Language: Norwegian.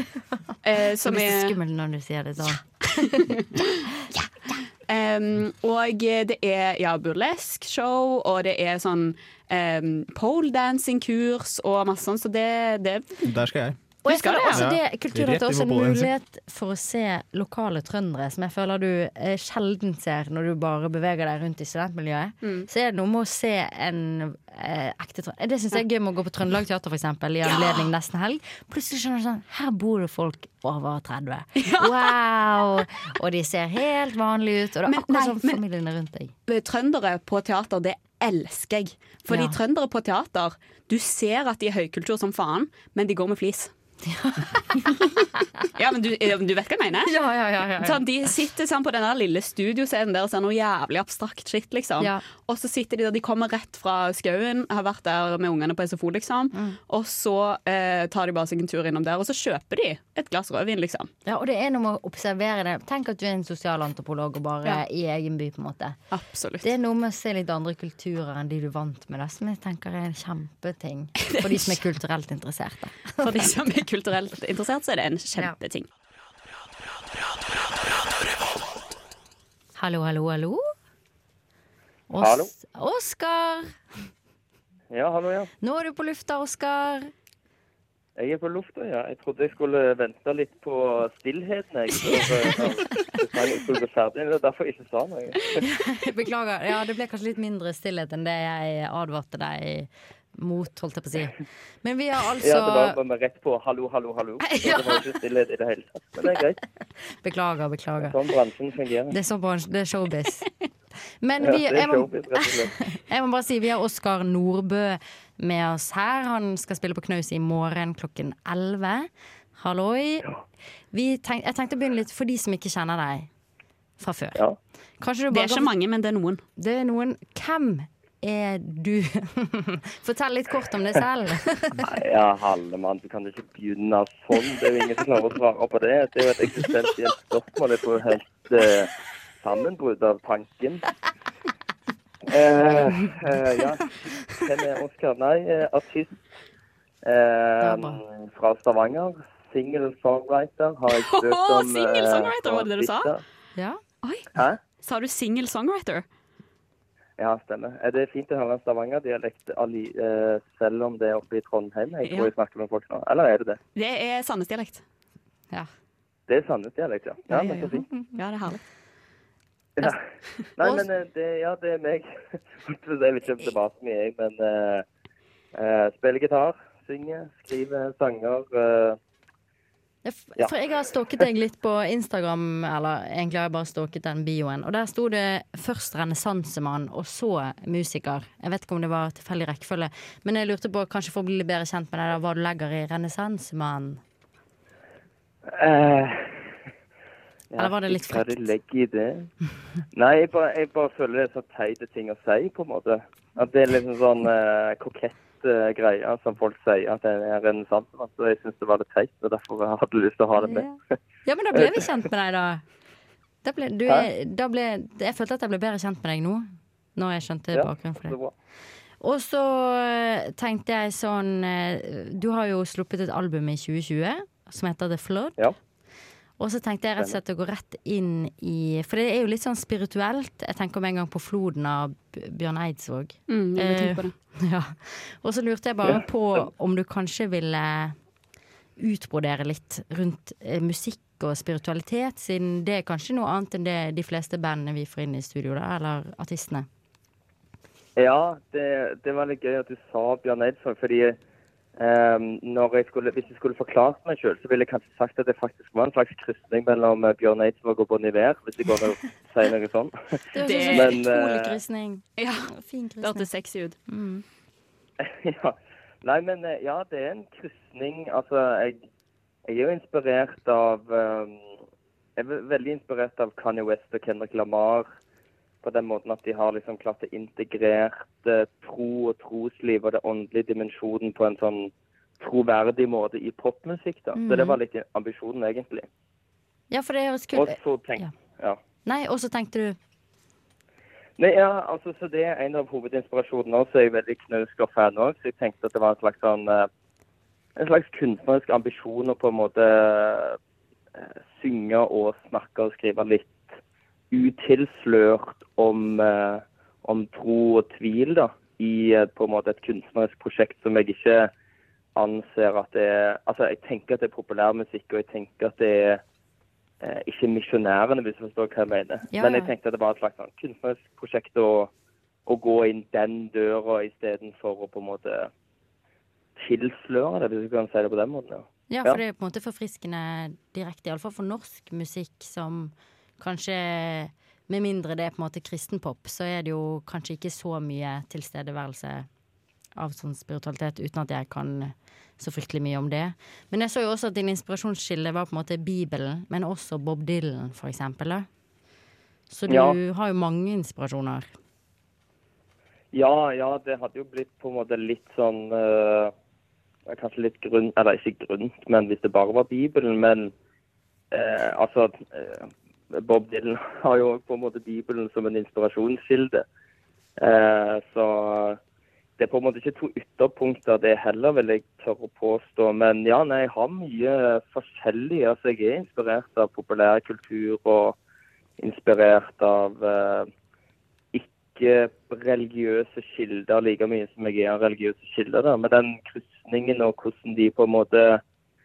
Eh, som er skummelt når du sier det sånn. ja. Um, og det er ja, burlesk show, og det er sånn um, poledancing-kurs og masse sånn, så det, det Der skal jeg. Og jeg føler det, også det Kulturnatt er også en mulighet for å se lokale trøndere, som jeg føler du eh, sjelden ser når du bare beveger deg rundt i studentmiljøet. Mm. Så er det noe med å se en eh, ekte trønder. Det syns jeg er gøy med å gå på Trøndelag Teater, eksempel, i anledning nesten helg. Plutselig skjønner du sånn Her bor det folk over 30. Wow! Og de ser helt vanlige ut, og det er akkurat som sånn familien er rundt deg. Trøndere på teater, det elsker jeg. Fordi Ja. trøndere på teater, du ser at de er høykultur som faen, men de går med flis. ja, men du, eh, du vet hva jeg mener? Ja, ja, ja, ja, ja. Sånn, de sitter sånn på den lille studioscenen der og ser noe jævlig abstrakt skitt, liksom. Ja. Og så sitter de der, de kommer rett fra skauen, har vært der med ungene på SFO, liksom. Mm. Og så eh, tar de bare seg en tur innom der, og så kjøper de et glass rødvin, liksom. Ja, og det er noe med å observere det. Tenk at du er en sosialantropolog og bare i egen by, på en måte. Absolutt. Det er noe med å se litt andre kulturer enn de du er vant med, det som jeg tenker er en kjempeting for de som er kulturelt interesserte. For de som er kulturelt interessert, så er det en kjempeting. Hallo, hallo, hallo. Os Hallo. Oskar! Ja, hallo, ja. Nå er du på lufta, Oskar. Jeg er på lufta, ja. Jeg trodde jeg skulle vente litt på stillheten, jeg. Jeg skulle bli ferdig. Det er derfor jeg ikke sa noe. Beklager. Ja, det ble kanskje litt mindre stillhet enn det jeg advarte deg mot, holdt jeg på å si. Men vi har altså Ja, det var bare rett på hallo, hallo, hallo. Så det var ikke stillhet i det hele tatt. Men det er greit. Beklager, beklager. Sånn bransjen fungerer. Det er sånn bransjen, det er showbiz. Men Ja, det er jeg, må, showbiz, rett og slett. jeg må bare si vi har Oskar Nordbø med oss her. Han skal spille på Knaus i morgen klokken 11. Halloi. Vi tenk, jeg tenkte å begynne litt for de som ikke kjenner deg fra før. Ja. du Det er ikke mange, men det er noen. Det er noen. Hvem er du? Fortell litt kort om deg selv. Ja, Hallemann, du kan ikke begynne sånn. Det er jo ingen som klarer å svare på det. Det er jo et eksistensielt spørsmål. Jeg får helt uh, sammenbrudd av tanken. Uh, uh, ja, hvem er Oskar? Nei, eh, artist eh, fra Stavanger. Single-songwriter har jeg søkt om. single eh, songwriter, var det det du sa? Ja. Oi. Hæ? Sa du single songwriter? Ja, stemmer. Er det fint å høre en Stavanger-dialekt eh, selv om det er oppe i Trondheim? Jeg tror Ja. jeg snakker med folk nå. Eller er det det? Det er Sandnes-dialekt. Ja. Det er Sandnes-dialekt, ja. Ja, ja, ja. Ja, det er herlig. Ja. Nei, men eh, det, ja, det er meg. jeg vet ikke om det var så mye, jeg, men uh, uh, spiller gitar, synger, skriver sanger. eh, Ja. For jeg har stalket deg litt på Instagram, eller egentlig har jeg bare stalket den bioen. Og der sto det først renessansemann, og så musiker. Jeg vet ikke om det var tilfeldig rekkefølge, men jeg lurte på, kanskje for å bli litt bedre kjent med deg, hva du legger i renessansemann? Uh, ja, Eller var det litt frekt? Hva du legger i det? Nei, jeg bare, jeg bare føler det er så teite ting å si, på en måte. At det er liksom sånn uh, kokett greie som folk sier at det er en renessansemann. Så jeg syns det var litt teit, og derfor hadde jeg lyst til å ha det med. Ja, men da ble vi kjent med deg, da. da, ble, du, da ble, jeg følte at jeg ble bedre kjent med deg nå, når jeg skjønte Ja, bakgrunnen for det. Og så eh, tenkte jeg sånn eh, Du har jo sluppet et album i 2020 som heter The Flood. Ja. Og så tenkte jeg rett og slett å gå rett inn i For det er jo litt sånn spirituelt. Jeg tenker med en gang på floden av Bjørn Eidsvåg. Mm. Eh, Ja. Og så lurte jeg bare på om du kanskje ville utbrodere litt rundt eh, musikk og spiritualitet, siden det er kanskje noe annet enn det de fleste bandene vi får inn i studio, da, eller artistene. Ja, det, det var litt gøy at du sa Bjørn Eidsvåg, fordi ehm, når jeg skulle, hvis jeg skulle forklart meg selv, så ville jeg kanskje sagt at det faktisk var en slags krysning mellom eh, Bjørn Eidsvåg og Bon Iver, hvis det går an å si noe sånn. Det er Men, en utrolig eh, krysning. Ja, fin det hørtes sexy ut. Mm. ja. Nei, men eh, ja, det er en krysning. Altså, jeg, jeg er jo inspirert av um, Jeg er veldig inspirert av Kanye West og Kendrick Lamar. På den måten at de har liksom klart å integrere tro og trosliv og den åndelige dimensjonen på en sånn troverdig måte i popmusikk. da. Så det Mhm. var litt ambisjonen, egentlig. Ja, for det høres kult ut. ja. Nei, og så tenkte du Nei, ja, altså, så Det er en av hovedinspirasjonene også. Jeg er veldig Knausgård-fan òg, så jeg tenkte at det var en slags sånn eh, en slags kunstnerisk ambisjon å på en måte eh, synge og snakke og skrive litt utilslørt om, eh, om tro og tvil da, i eh, på en måte et kunstnerisk prosjekt som jeg ikke anser at det er Altså, jeg tenker at det er populærmusikk, og jeg tenker at det er eh, ikke misjonærene, hvis du forstår hva jeg mener. Ja, Men jeg tenkte at det var et slags sånn kunstnerisk prosjekt å, å gå inn den døra istedenfor å på en måte tilsløre det, hvis du kan si det på den måten. Ja. Ja, for det er på en måte forfriskende direkte, iallfall for norsk musikk som kanskje Med mindre det er på en måte kristenpop, så er det jo kanskje ikke så mye tilstedeværelse av sånn spiritualitet, uten at jeg kan så fryktelig mye om det. Men jeg så jo også at din inspirasjonskilde var på en måte Bibelen, men også Bob Dylan, for eksempel. Så du Ja. har jo mange inspirasjoner. Ja, ja, det hadde jo blitt på en måte litt sånn uh, Kanskje litt grunn Eller ikke grunt, men hvis det bare var Bibelen. Men uh, altså eh, Bob Dylan har jo på en måte Bibelen som en inspirasjonskilde. Eh, så det er på en måte ikke to ytterpunkter, det heller, vil jeg tørre å påstå. Men ja, nei, jeg har mye forskjellig. Altså, jeg er inspirert av populærkultur og inspirert av eh, ikke-religiøse kilder like mye som jeg er av religiøse kilder. Da. Med den krysningen og hvordan de på en måte